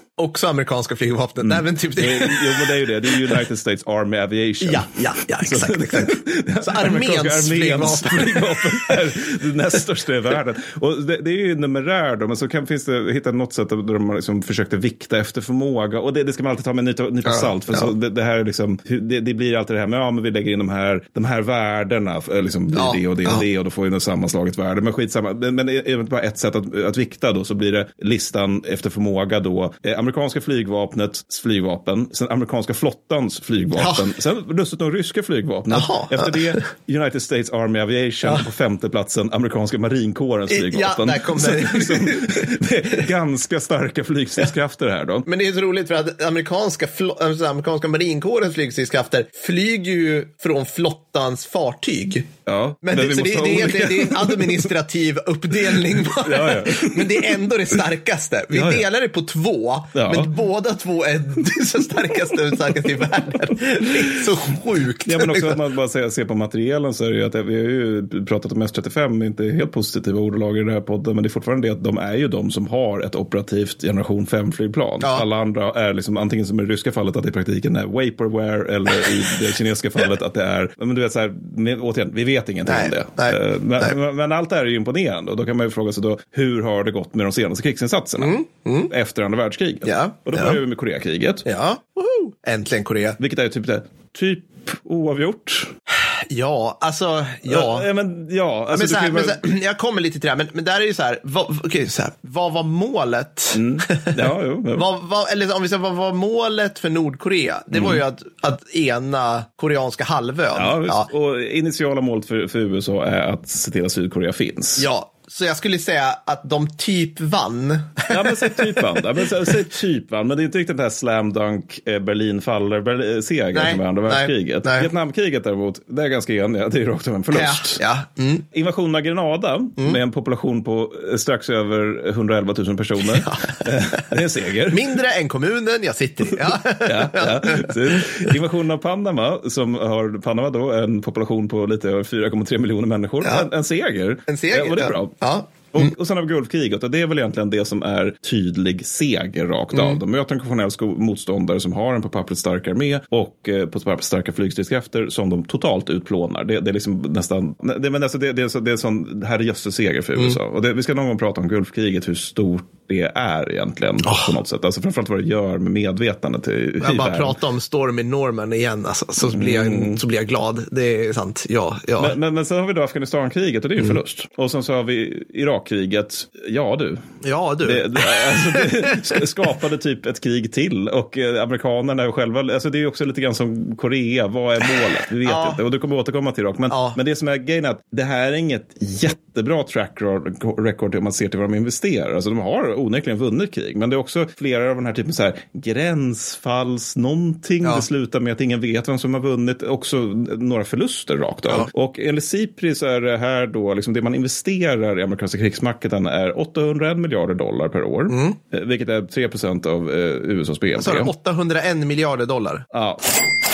Också amerikanska flygvapnet. Nej, men typ det. Det är- Jo, men det är ju det. Det är United States Army Aviation. Ja, ja, ja, exakt. exakt. Så arméns flygvapen. flygvapen är det näst största i världen. Och det, det är ju numerär då, men så kan, finns det hitta något sätt där de liksom försökte vikta efter förmåga. Och det, det ska man alltid ta med en nypa, nypa Ja, salt. För ja. så, det, det här är liksom, det, det blir alltid det här med, ja men vi lägger in de här, de här värdena, eh, liksom Ja, det och det och ja. det och då får vi något sammanslaget värde. Men skitsamma, men, men även bara ett sätt att, att vikta då så blir det listan efter förmåga då, eh, amerikanska flygvapnets flygvapen, sen amerikanska flottans flygvapen, sen dessutom ryska flygvapnet. Jaha. Efter det United States Army Aviation på femte platsen amerikanska marinkårens flygvapen. ja, Så liksom, det är ganska starka flygstridskrafter här då. Men det är så roligt för att amerikanska, alltså amerikanska marinkårens flygstridskrafter flyger ju från flottans fartyg. Ja, Men, men det, så det, det, är, det är administrativ uppdelning bara. Ja, ja. Men det är ändå det starkaste. Vi Ja, ja. delar det på två, Ja. men båda två är så starkaste starkaste i världen. Det är så sjukt. Ja, men också att man bara ser, ser på materialen så är det ju att vi har ju pratat om S35, inte helt positiva ordalag i den här podden, men det är fortfarande det att de är ju de som har ett operativt generation 5-flygplan. Ja. Alla andra är liksom antingen som i det ryska fallet att det i praktiken är vaporware eller i det kinesiska fallet att det är, men du vet så här, men, återigen, vi vet ingenting Nej, om det. nej, Eh, men, nej. men, allt det här är ju imponerande och då kan man ju fråga sig då, hur har det gått med de senaste krigsinsatserna efter andra världskriget? Mm, Ja, Och då ja. börjar vi med Koreakriget. Ja, woho! äntligen Korea. Vilket är typ, det, typ oavgjort. Ja, alltså, ja. Ja, men, ja alltså, men så här, men så här, jag kommer lite till det här, men, men där är ju så här, vad, okej, så här, vad var målet? Mm. Ja, jo, jo. vad, vad, eller om vi säger, vad var målet för Nordkorea? Det var ju att, att ena koreanska halvön. Mm. Ja, ja. Och initiala målet för, för USA är att se till att Sydkorea finns. Ja, så jag skulle säga att de typ vann. Ja, men säg typ vann. Ja, men säg, säg typ vann. Men det är inte riktigt den här slam dunk, eh, Berlin faller, Berlin, segern Nej, som är andra världskriget. nej. Vietnamkriget däremot, det är ganska eniga. Det är rakt av en förlust. Ja, ja. Mm. Invasionen av Grenada med en population på eh, strax över 111 000 personer. Eh, Det är en seger. Mindre än kommunen jag sitter i. Ja. ja, ja. Invasionen av Panama, som har Panama då, en population på lite över 4,3 miljoner människor. Ja. En, en seger. En seger, Ja, och det är ja. bra. Ja. Och, och sen har vi Gulfkriget och det är väl egentligen det som är tydlig seger rakt Mm. av. De möter en konventionell motståndare som har en på pappret stark armé och eh, på pappret starka flygstridskrafter som de totalt utplånar. Det, det är liksom nästan, det, men alltså det, det, är så, det är en sån herrejösses seger för Mm. USA. Och det, vi ska någon gång prata om Gulfkriget, hur stort det är egentligen på något sätt. Alltså framförallt vad det gör med medvetandet i, Jag bara världen. prata om Stormy Norman igen, alltså, så, blir jag, så blir jag glad. Det är sant. Ja, ja. Men, men, men sen har vi då Afghanistankriget och det är ju Mm. förlust. Och sen så har vi Irakkriget. Ja du. ja, du. Det, det, alltså det sk- skapade typ ett krig till och eh, amerikanerna själva, alltså det är också lite grann som Korea, vad är målet? Vi vet Ja. inte och du kommer återkomma till Irak. Men, Ja. men det som är grejen är att det här är inget jättebra track record om man ser till vad de investerar. Alltså de har onekligen vunnit krig, men det är också flera av den här typen så här gränsfalls någonting. Ja. Det slutar med att ingen vet vem som har vunnit. Också några förluster rakt av. Ja. Och enligt SIPRI så är det här då, liksom det man investerar i amerikanska krigsmakten är 801 miljarder dollar per år. eh, Vilket är 3 procent av eh, USAs BNP. Så har du 801 miljarder dollar. Ja,